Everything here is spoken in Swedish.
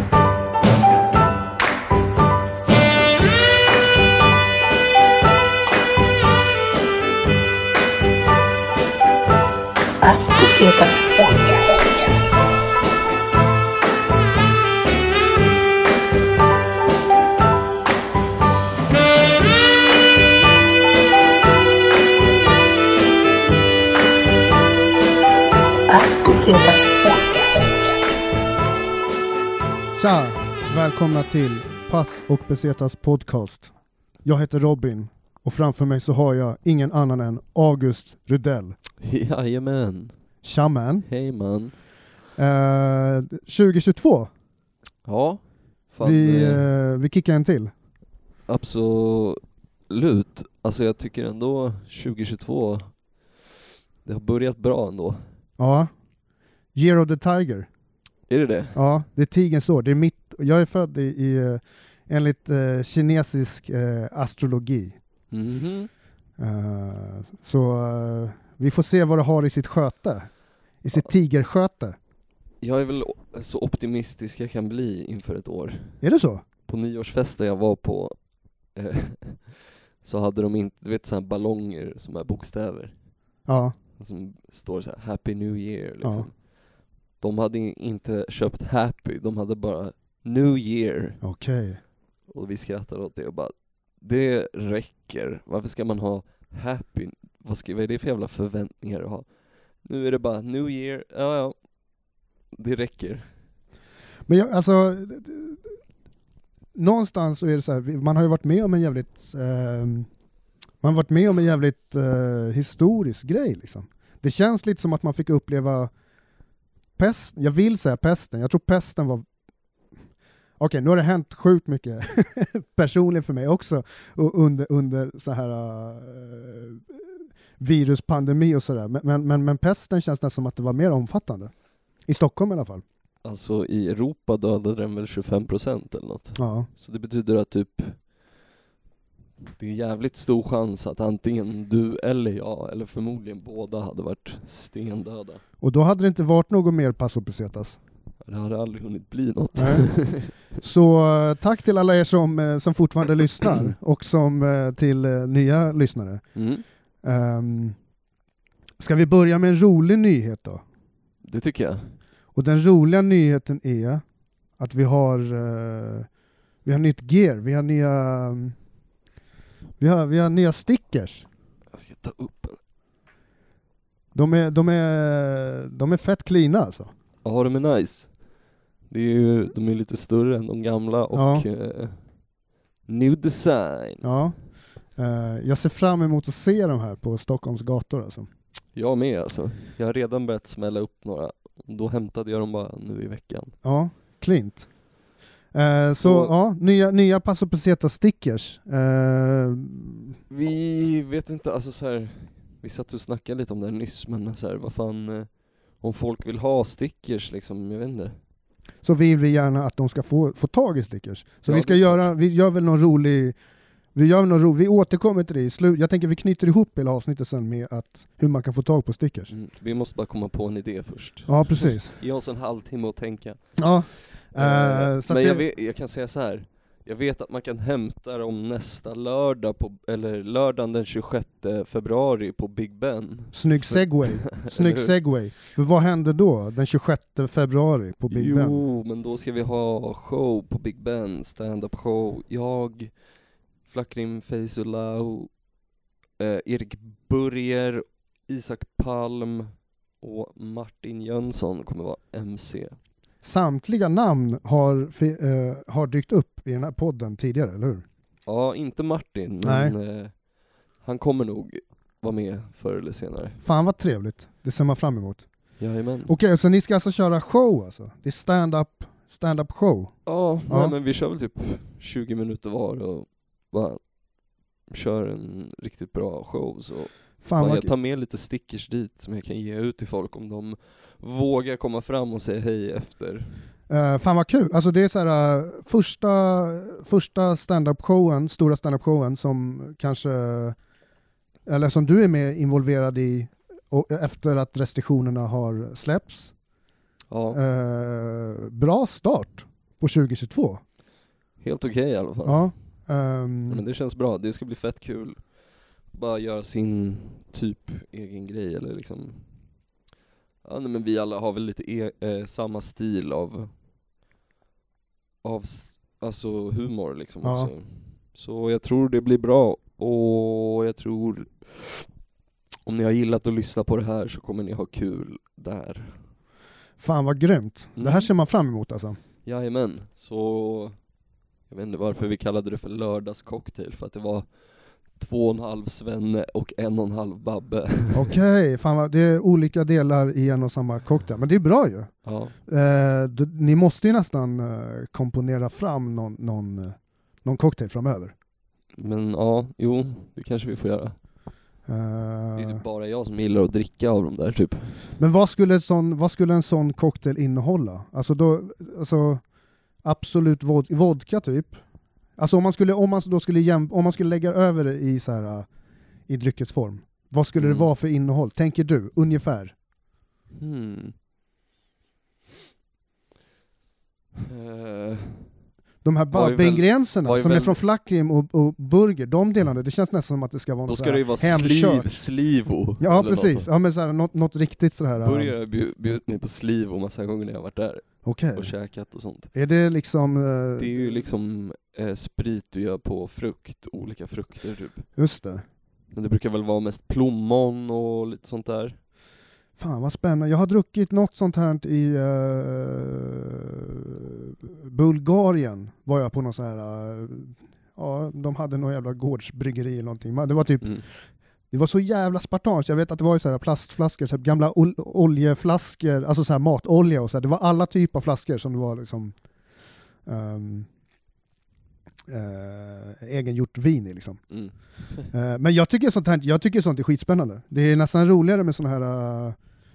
Papas Pesetas Podcast. Papas Pesetas Podcast. Tja! Välkomna till Pass och Besetas podcast. Jag heter Robin och framför mig så har jag ingen annan än August Rudell. Jajamän. Tja man! Hej man. Eh, 2022, Ja. Fan, vi, eh, eh, vi kickar en till. absolut. Alltså jag tycker ändå 2022, det har börjat bra ändå. Ja. Year of the Tiger. Är det det? Ja, det är tigerns år. Det är mitt, jag är född i, i eh, enligt eh, kinesisk eh, astrologi. Mhm. Eh, så eh, vi får se vad det har i sitt sköte. I sitt tigersköte. Jag är väl o- så optimistisk jag kan bli inför ett år. Är det så? På nyårsfesten jag var på eh, så hade de inte, du vet sådana ballonger som är bokstäver. Ja. Som står så här, Happy New Year Ja. liksom. De hade in- inte köpt Happy, de hade bara New Year. Okej. Och vi skrattade åt det och bara Det räcker, varför ska man ha happy? Vad, ska, vad är det för jävla förväntningar att ha? Nu är det bara new year, ja ja Det räcker Men jag, alltså, d- d- någonstans så är det så här, vi- man har ju varit med om en jävligt, eh, man har varit med om en jävligt eh, historisk grej liksom. Det känns lite som att man fick uppleva pest, jag vill säga pesten, jag tror pesten var Okej, nu har det hänt sjukt mycket personligen för mig också och under, under så här eh, viruspandemi och sådär. Men, men, men, men pesten känns nästan som att det var mer omfattande. I Stockholm i alla fall. Alltså i Europa dödade den väl 25% eller något Ja. Så det betyder att typ Det är jävligt stor chans att antingen du eller jag, eller förmodligen båda hade varit stendöda Och då hade det inte varit något mer Paso Pesetas. Det hade aldrig hunnit bli något Nej. Så eh, tack till alla er som, eh, som fortfarande lyssnar och som eh, till eh, nya lyssnare. mm, Ehm, Ska vi börja med en rolig nyhet då? Det tycker jag Och den roliga nyheten är att vi har, eh, vi har nytt gear, vi har nya, mm, vi har, vi har nya stickers. Jag ska ta upp en De är, de är, de är fett cleana alltså. Ja, de är nice. Det är ju, de är lite större än de gamla och Ja. eh, new design. Ja. Eh, Jag ser fram emot att se de här på Stockholms gator alltså. Jag med alltså. Jag har redan börjat smälla upp några. Då hämtade jag dem bara nu i veckan. Ja, klint. Eh, så, Så- ja, nya, nya Paso Peseta stickers. Eh, Vi vet inte, alltså så här. Vi satt och snackade lite om det här nyss, men så här, vad fan. eh, Om folk vill ha stickers liksom, jag vet inte. så vill vi gärna att de ska få, få tag i stickers. Så Ja, vi ska det är göra, vi gör väl någon rolig, vi gör väl någon rolig, vi återkommer till det i slut. Jag tänker vi knyter ihop hela avsnittet sen med att, hur man kan få tag på stickers. Mm, Vi måste bara komma på en idé först. Ja, precis. Ge oss en halvtimme att tänka. Ja. Eh, Eh, så men att jag, det, vet, jag kan säga så här. Jag vet att man kan hämta dem nästa lördag, på, eller lördagen den 26 februari på Big Ben. snygg segway. Eller Snygg hur? segway. För vad hände då, den 26 februari på Big jo, Ben? men då ska vi ha show på Big Ben, stand-up show. Jag, Flackrim Feyzulau, eh, Erik Burger, Isak Palm och Martin Jönsson kommer vara MC. Samtliga namn har, fi- eh, har dykt upp i den här podden tidigare, eller hur? Ja, inte Martin, Nej. men eh, han kommer nog vara med förr eller senare. Fan vad trevligt, det ser man fram emot. Jajamän. Okej, så ni ska alltså köra show alltså? Det är stand-up stand up show? Ja, Ja. Nej, men vi kör väl typ 20 minuter var och bara kör en riktigt bra show så Fan Fan, vad jag tar med lite stickers dit som jag kan ge ut till folk om de vågar komma fram och säga hej efter. Eh, fan vad kul! Alltså det är så här, eh, första, första stand-up showen, stora stand-up showen som kanske eller som du är med involverad i och eh, efter att restriktionerna har släppts. Ja, Eh, bra start på 2022. helt okej i alla fall. Ja. ehm, Ja, Men det känns bra, det ska bli fett kul. Bara göra sin typ egen grej eller liksom Ja nej, men vi alla har väl lite e- eh, samma stil av av s- alltså humor liksom Ja. också. Så jag tror det blir bra och jag tror om ni har gillat att lyssna på det här så kommer ni ha kul där. Fan vad grymt. Det här Mm. ser man fram emot alltså. Jajamän, så jag vet inte varför vi kallade det för lördagscocktail för att det var två och en halv Svenne och en och en halv Babbe. Okej, fan vad, det är olika delar i en och samma cocktail. Men det är bra ju. Ja, Eh, d- ni måste ju nästan eh, komponera fram någon, någon, eh, någon cocktail framöver. men ja, jo, det kanske vi får göra. Det är Eh, typ bara jag som gillar att dricka av de där typ. men vad skulle, en sån, vad skulle en sån cocktail innehålla? Alltså, då, alltså absolut vod, vodka typ? Alltså om man skulle, om man då skulle, jäm, om man skulle lägga över det i, så här, eh, i dryckesform, vad skulle Mm. det vara för innehåll? Tänker du, ungefär? Hmm. Eh, De här Var ju väl- var Babbe-ingredienserna ju som är väl- från flakrim och, och burger, de delarna, det känns nästan som att det ska vara då något ska så det här ju vara hemkört. sliv, slivo. Ja, eller något precis. sånt. Ja, men så här, något, något riktigt sådär... Burgare har bjud- bjudit mig på slivo massa gånger när jag varit där Okej. och käkat och sånt. Är det liksom... eh, Det är ju liksom eh, sprit du gör på frukt, olika frukter typ. Just det. Men det brukar väl vara mest plommon och lite sånt där. Fan vad spännande. Jag har druckit något sånt här i eh, Bulgarien. Var jag på någon sån här... eh, ja, de hade någon jävla gårdsbryggeri eller någonting. Men Det var typ... Mm. Det var så jävla spartanskt. Jag vet att det var ju så här plastflaskor, typ gamla ol- oljeflaskor, alltså så här matolja och så här. Det var alla typer av flaskor som det var liksom ehm, eh, egengjort vin i liksom. Mm. Eh, men jag tycker, sånt här, jag tycker sånt är skitspännande. Det är nästan roligare med såna här eh,